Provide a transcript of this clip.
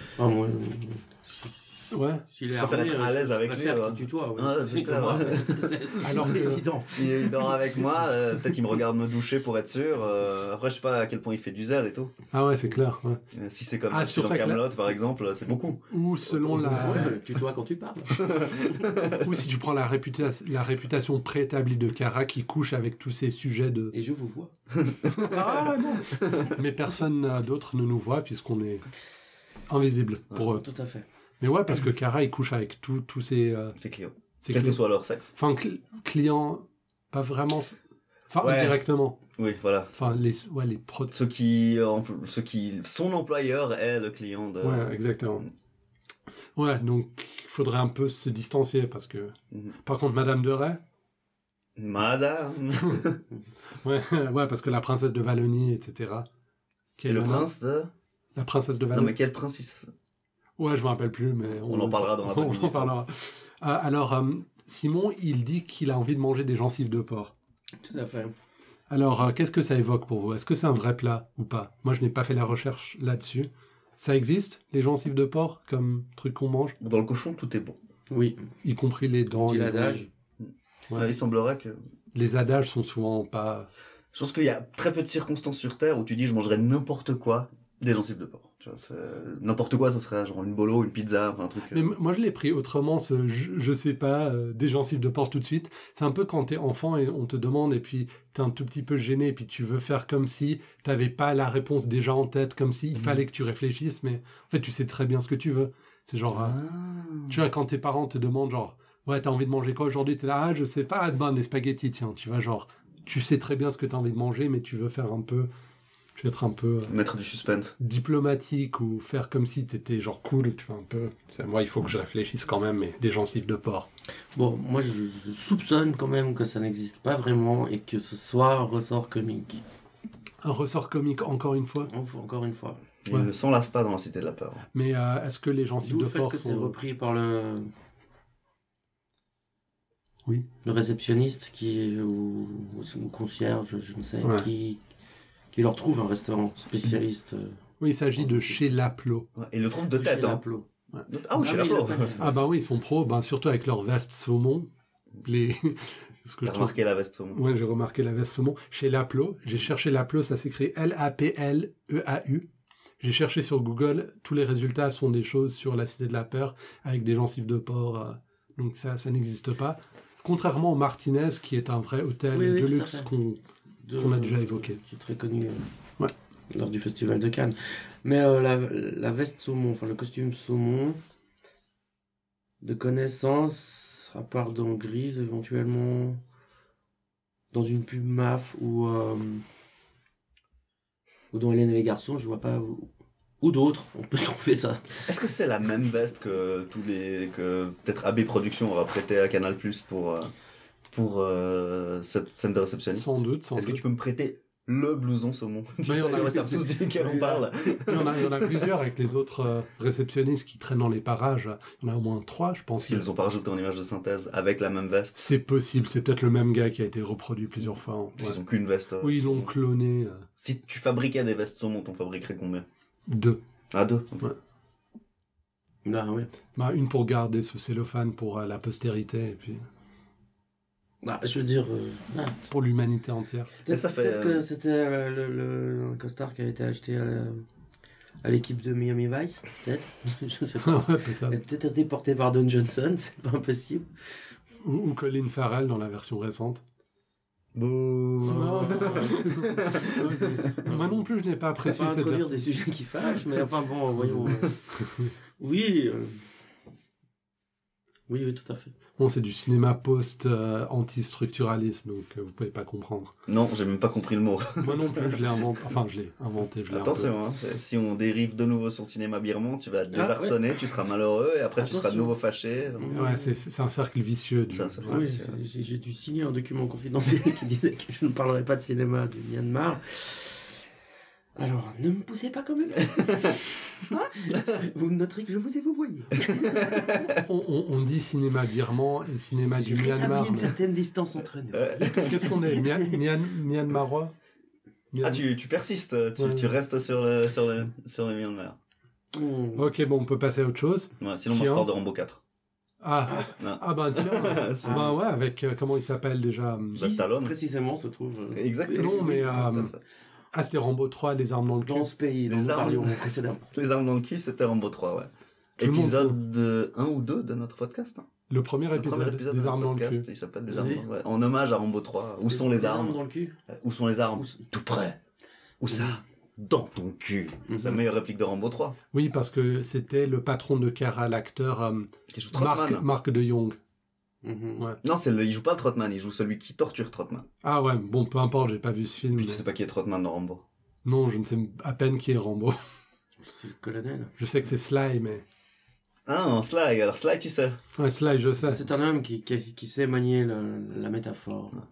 Ah, moi, euh, Ouais. s'il est Je préfère armé, être à euh, l'aise je avec lui, préfère ouais. qu'il tutoie, ouais. Ah, c'est C'est clair, comme moi. ouais. Alors C'est que- évident. Il, il dort avec moi, euh, peut-être qu'il me regarde me doucher pour être sûr. euh, après, je sais pas à quel point il fait du zèle et tout. Ah ouais, c'est clair. ouais. Euh, si c'est comme Ah, si sur dans ta cla- Camelot, par exemple, euh, c'est beaucoup. Ou selon la. Ouais, tutoie quand tu parles. Ou si tu prends la, réputa- la réputation préétablie de Kara qui couche avec tous ces sujets de Et je vous vois. Ah non Mais personne euh, d'autre ne nous voit puisqu'on est invisible pour eux. Tout à fait. Mais ouais, parce que Kara, il couche avec tous tous ses, euh, C'est Clio. ses Quel que clients. soit leur sexe. Enfin, cl- clients, pas vraiment. Enfin, Ouais. directement. Oui, voilà. Enfin, les, ouais, les pro- Ceux qui, empl- ceux qui, son employeur est le client de. Ouais, exactement. Ouais, donc il faudrait un peu se distancier parce que. Mhm. Par contre, Madame de Ray, Madame. ouais, ouais, parce que la princesse de Valonie, etc. Qui est Et le nana- prince de. La princesse de Non, Valonie. mais quel prince il se- Ouais, je me rappelle plus, mais On en parlera dans la bonne On en minute. parlera. Euh, alors, euh, Simon, il dit qu'il a envie de manger des gencives de porc. Tout à fait. Alors, euh, qu'est-ce que ça évoque pour vous Est-ce que c'est un vrai plat ou pas Moi, je n'ai pas fait la recherche là-dessus. Ça existe, les gencives de porc, comme truc qu'on mange, Dans le cochon, tout est bon. Oui. y compris les dents. Petit Les, adage. Ouais. Euh, Il semblerait que. les adages sont souvent pas... Je pense qu'il y a très peu de circonstances sur Terre où tu dis je mangerais n'importe quoi des gencives de porc. Tu vois, c'est- n'importe quoi, ça serait genre une bolo, une pizza, enfin, un truc. euh, Mais m- moi, je l'ai pris autrement, ce je, je sais pas, euh, des gencives de porc tout de suite. C'est un peu quand t'es enfant et on te demande, et puis t'es un tout petit peu gêné, et puis tu veux faire comme si t'avais pas la réponse déjà en tête, comme si il Mhm. fallait que tu réfléchisses, mais en fait, tu sais très bien ce que tu veux. C'est genre, euh, Ah. tu vois, quand tes parents te demandent, genre, ouais, t'as envie de manger quoi aujourd'hui T'es là, ah, je sais pas, ah, demain, des spaghettis, tiens, tu vois, genre, tu sais très bien ce que t'as envie de manger, mais tu veux faire un peu, tu veux être un peu. euh, Mettre du suspense. diplomatique ou faire comme si t'étais genre cool, tu vois, un peu. C'est- Moi, il faut que je réfléchisse quand même, mais des gencives de porc. Bon, moi je je soupçonne quand même que ça n'existe pas vraiment et que ce soit un ressort comique. Un ressort comique, encore une fois. Enf- Encore une fois. Il Ouais. ne s'en lasse pas dans la cité de la peur. Mais euh, est-ce que les gencives D'où de le fait porc que c'est sont... repris par le. Oui. Le réceptionniste qui est ou, ou concierge, je- je ne sais, Ouais. qui, qui leur trouve un restaurant spécialiste. euh, Oui, il s'agit de chez Laplo. Ouais. Et il le trouve de chez tête. hein. Laplo. Ah oui, Ah chez oui, la il porc. l'a pas dit. Ah ben oui, ils sont pros, ben, surtout avec leur veste saumon. Les... Ce que je T'as trouve... remarqué la veste saumon. Ouais, j'ai remarqué la veste saumon. Chez Laplo, j'ai cherché Laplo, ça s'écrit L-A-P-L-E-A-U. E J'ai cherché sur Google, tous les résultats sont des choses sur la cité de la peur avec des gencives de porc. euh, donc ça, ça n'existe pas. Contrairement au Martinez, qui est un vrai hôtel Oui, oui, de tout à luxe fait. qu'on. de- qu'on a déjà évoqué. Qui est très connu euh, Ouais. lors du festival de Cannes. Mais euh, la, la veste saumon, enfin le costume saumon, de connaissance, à part dans Grise, éventuellement dans une pub MAF ou, euh, ou dans Hélène et les garçons, je vois pas où, ou d'autres, on peut trouver ça. Est-ce que c'est la même veste que tous les que peut-être AB Productions aura prêté à Canal Plus pour euh, pour euh, cette scène de réceptionniste Sans doute, sans Est-ce que doute. tu peux me prêter le blouson saumon Tu Mais sais, on a- ils savent tous duquel on parle. Il y, en a, il y en a plusieurs avec les autres euh, réceptionnistes qui traînent dans les parages. Il y en a au moins trois, je pense. Parce qu'ils ont pas rajouté en image de synthèse avec la même veste. C'est possible, c'est peut-être le même gars qui a été reproduit plusieurs fois. en- Ils ouais. ont qu'une veste. euh, Oui, ils l'ont saumon. cloné euh, Si tu fabriquais des vestes saumon, t'en fabriquerais combien deux. Ah, deux. Ah oui. Bah, une pour garder ce cellophane pour euh, la postérité et puis Ah, je veux dire, euh, ah, pour l'humanité entière. Mais peut-être ça fait, peut-être euh, que c'était euh, le, le- le costard qui a été acheté à, la- à l'équipe de Miami Vice, peut-être. je sais pas. Ouais, peut-être. Elle a peut-être été portée par Don Johnson, c'est pas impossible. ou, ou Colin Farrell dans la version récente. Bouh. Ok. Moi non plus, je n'ai pas On va apprécié pas cette introduire version. des sujets qui fâchent, mais enfin bon, voyons. euh, Oui. euh, Oui, oui, tout à fait. Bon, c'est du cinéma post-antistructuraliste, donc euh, vous pouvez pas comprendre. Non, j'ai même pas compris le mot. Moi non plus, je l'ai inventé. Enfin, je l'ai inventé, je l'ai un peu- Attention, hein, c'est- si on dérive de nouveau sur le cinéma birman, tu vas te Ah, désarçonner, tu seras malheureux et après tu seras de Attention. nouveau fâché. Ouais, c'est- c'est c'est un cercle vicieux. Du... C'est un cercle Ouais. vicieux. Oui, j'ai- j'ai j'ai dû signer un document confidentiel qui disait que je ne parlerai pas de cinéma du Myanmar. Alors, ne me poussez pas comme une... Hein vous me noterez que je vous ai vous voyez. On, on- on dit cinéma birman et cinéma J'ai du Myanmar. rétabli une mais certaine distance entre nous. Euh, Qu'est-ce qu'on est Mya- Myan- Myanmarois Myan- ah, tu, tu persistes, tu, Ouais. tu restes sur le, sur le, sur le Myanmar. Hmm. Ok, bon, on peut passer à autre chose. Ouais, sinon, moi Tiens. je parle de Rambo 4. Ah, Ah. ah ben tiens, C'est- ben ouais, avec euh, comment il s'appelle déjà hum, Bah, Stallone. Précisément se trouve euh, Exactement. Non, mais, Tout à euh, fait. Ah, c'était Rambo 3, les armes dans le cul. dans ce pays dont Les nous armes. parlions précédemment. Les armes dans le cul, c'était Rambo 3, ouais. Tout le monde épisode euh, 1 ou 2 de notre podcast. hein. Le premier Le premier épisode, épisode de des notre armes dans le podcast, cul. il s'appelle Les armes Oui. dans le ouais. En hommage à Rambo 3. Où sont les armes dans le cul Euh, Où sont les armes Où sont- Tout près. Où ça Dans ton cul. C'est la Mhm. meilleure réplique de Rambo 3. Oui, parce que c'était le patron de Kara, l'acteur hum, Qui joue Trotman. Marc, Marc de Jong. Mhm. Ouais. Non, c'est le, il joue pas le Trotman, il joue celui qui torture Trotman. Ah ouais, bon, peu importe, j'ai pas vu ce film. Puis tu mais- sais pas qui est Trotman dans Rambo. Non, je ne sais à peine qui est Rambo. C'est le colonel. Je sais que c'est Sly, mais... Ah, en Sly, alors Sly, tu sais. Ouais, Sly, je sais. C'est un homme qui, qui, qui sait manier le- la métaphore.